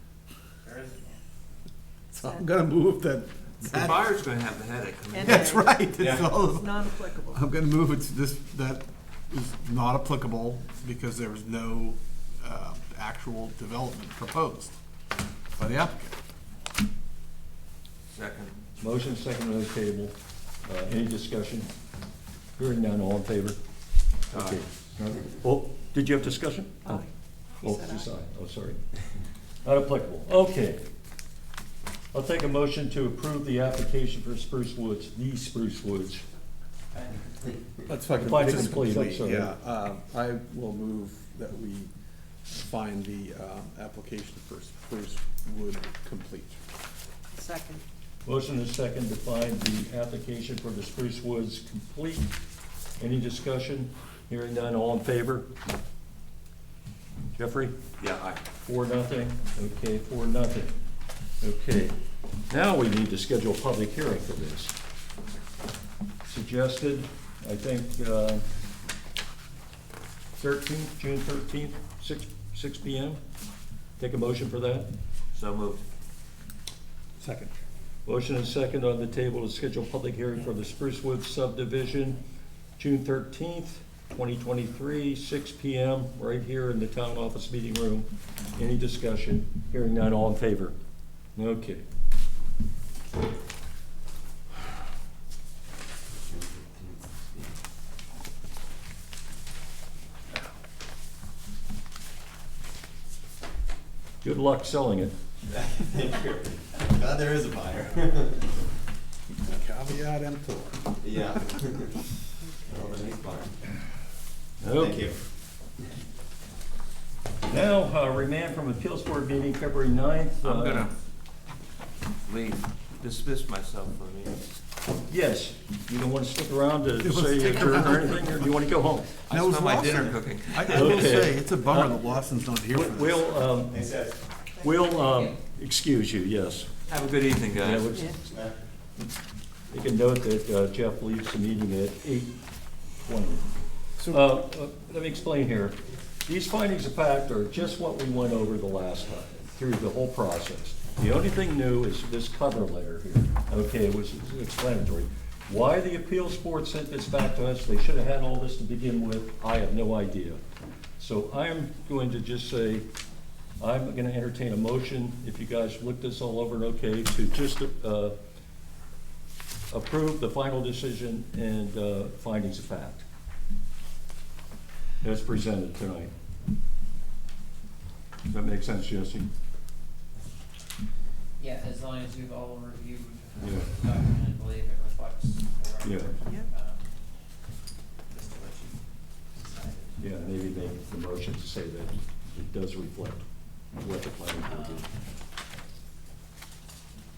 There isn't one. So I'm gonna move that, The buyer's gonna have the headache. I mean, And- that's right, it's Yeah. all, It's non-applicable. I'm gonna move it to this, that is not applicable because there was no, uh, actual development proposed by the applicant. Second. Motion second on the table. Uh, Any discussion? Hearing none, all in favor? Okay. Oh, did you have discussion? Oh. Aye. He Oh, said just aye. aye. Oh, sorry. Not applicable. Okay. I'll take a motion to approve the application for Spruce Woods, the Spruce Woods. Finding complete. Let's fucking, Find this is complete, I'm complete, sorry. yeah. Um, I will move that we find the um, application for Spruce Wood complete. Second. Motion is second to find the application for the Spruce Woods complete. Any discussion? Hearing none, all in favor? Jeffrey? Yeah, aye. Four, nothing. Okay, four, nothing. Okay, now we need to schedule a public hearing for this. Suggested, I think, uh, thirteenth, June thirteenth, six, six P M. Take a motion for that? So moved. Second. Motion and second on the table to schedule a public hearing for the Spruce Woods subdivision, June thirteenth, twenty twenty-three, six P M, right here in the town office meeting room. Any discussion? Hearing none, all in favor? Okay. Good luck selling it. Glad there is a buyer. Caveat emptor. Yeah. Oh, the next buyer. Thank Okay. you. Now, uh, remand from appeals board meeting February 9th. I'm uh, gonna leave, dismiss myself for a minute. Yes, you don't want to stick around to was say stick adjourn or anything, or do you want to go home? I That was smell my Lawson. dinner cooking. I I will Okay. say, it's a bummer that Lawson's not here for this. We'll, um, Thanks, guys. we'll um, excuse you, yes. Have a good evening, Yeah, guys. we'll- Yeah. Matt. You can note that uh, Jeff leaves the meeting at 8:20. So- Uh, uh, Let me explain here. These findings of fact are just what we went over the last time, through the whole process. The only thing new is this cover letter here, okay, which is explanatory. Why the appeals board sent this back to us, they should have had all this to begin with, I have no idea. So I'm going to just say, I'm gonna entertain a motion, if you guys looked this all over and okay, to just uh, approve the final decision and uh, findings of fact as presented tonight. Does that make sense, Jesse? Yeah, as long as we've all reviewed the Yeah. document and believe it reflects. correct, Yeah. Yeah. um, Just to let you decide. Yeah, maybe make the motion to say that it does reflect what the planning board Um, did.